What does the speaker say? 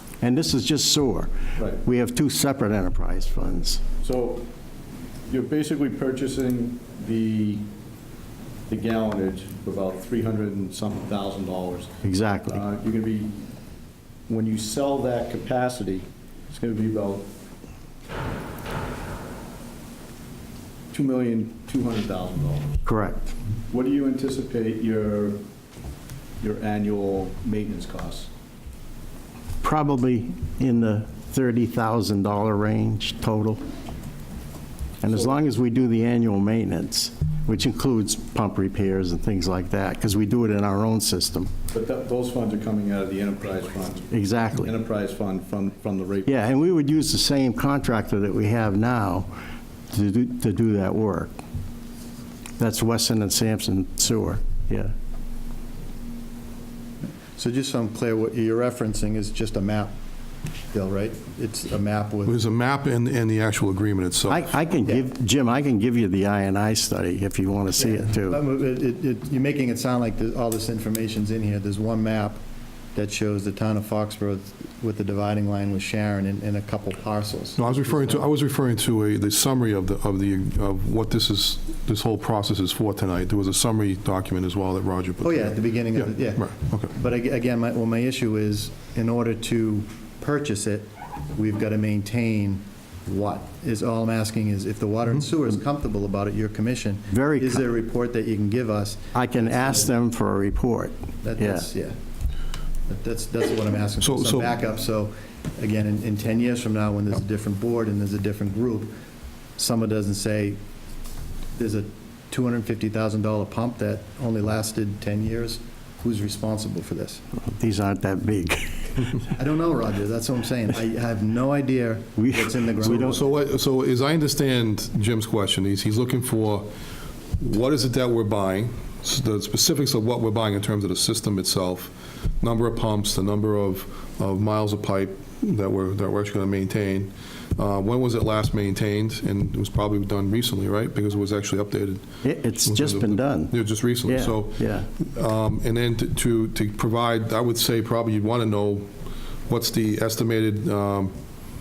And this is just sewer. Right. We have two separate enterprise funds. so you're basically purchasing the, the gallonage for about 300 and something thousand dollars. Exactly. Uh, You're going to be, when you sell that capacity, it's going to be about $2,200,000. Correct. What do you anticipate your, your annual maintenance costs? Probably in the $30,000 range total. And as long as we do the annual maintenance, which includes pump repairs and things like that, because we do it in our own system. But that- those funds are coming out of the enterprise fund, Exactly. enterprise fund from, from the rate. Yeah, and we would use the same contractor that we have now to do, to do that work. That's Weston and Sampson Sewer, yeah. So just so I'm clear, what you're referencing is just a map, Bill, right? It's a map with, There's a map and, and the actual agreement I, itself. I can give, Jim, I can give you the INI study if you want to see it too. Um, it- it- it- you're making it sound like the- all this information's in here. There's one map that shows the town of Foxborough with the dividing line with Sharon and, and a couple parcels. No, I was referring to, I was referring to a, the summary of the, of the, of what this is, this whole process is for tonight. There was a summary document as well that Roger put. Oh, yeah, at the beginning of, the- Yeah, yeah. right, okay. But ag- again, my, well, my issue is, in order to purchase it, we've got to maintain what? Is all I'm asking is, if the water and sewer is comfortable about it, your commission. Mm-hmm. Very Is there a report that you can give us I can ask them for a report. That- Yeah. That's, yeah. That- That's, that's what I'm asking, So- for so- some backup. So, again, in, in 10 years from now, when there's a different board and there's a different group, someone doesn't say, there's a $250,000 pump that only lasted 10 years, who's responsible for this? These aren't that big. I don't know, Roger, that's what I'm saying. I have no idea We- what's in the we ground. don't- So, what- so as I understand Jim's question, he's, he's looking for, what is it that we're buying? s- The specifics of what we're buying in terms of the system itself, number of pumps, the number of, of miles of pipe that we're, that we're actually going to maintain. Uh, When was it last maintained? And it was probably done recently, right? Because it was actually updated. It- It's just been done. Yeah, just recently, Yeah, so. yeah. um, And then to- to, to provide, I would say probably you'd want to know what's the estimated um,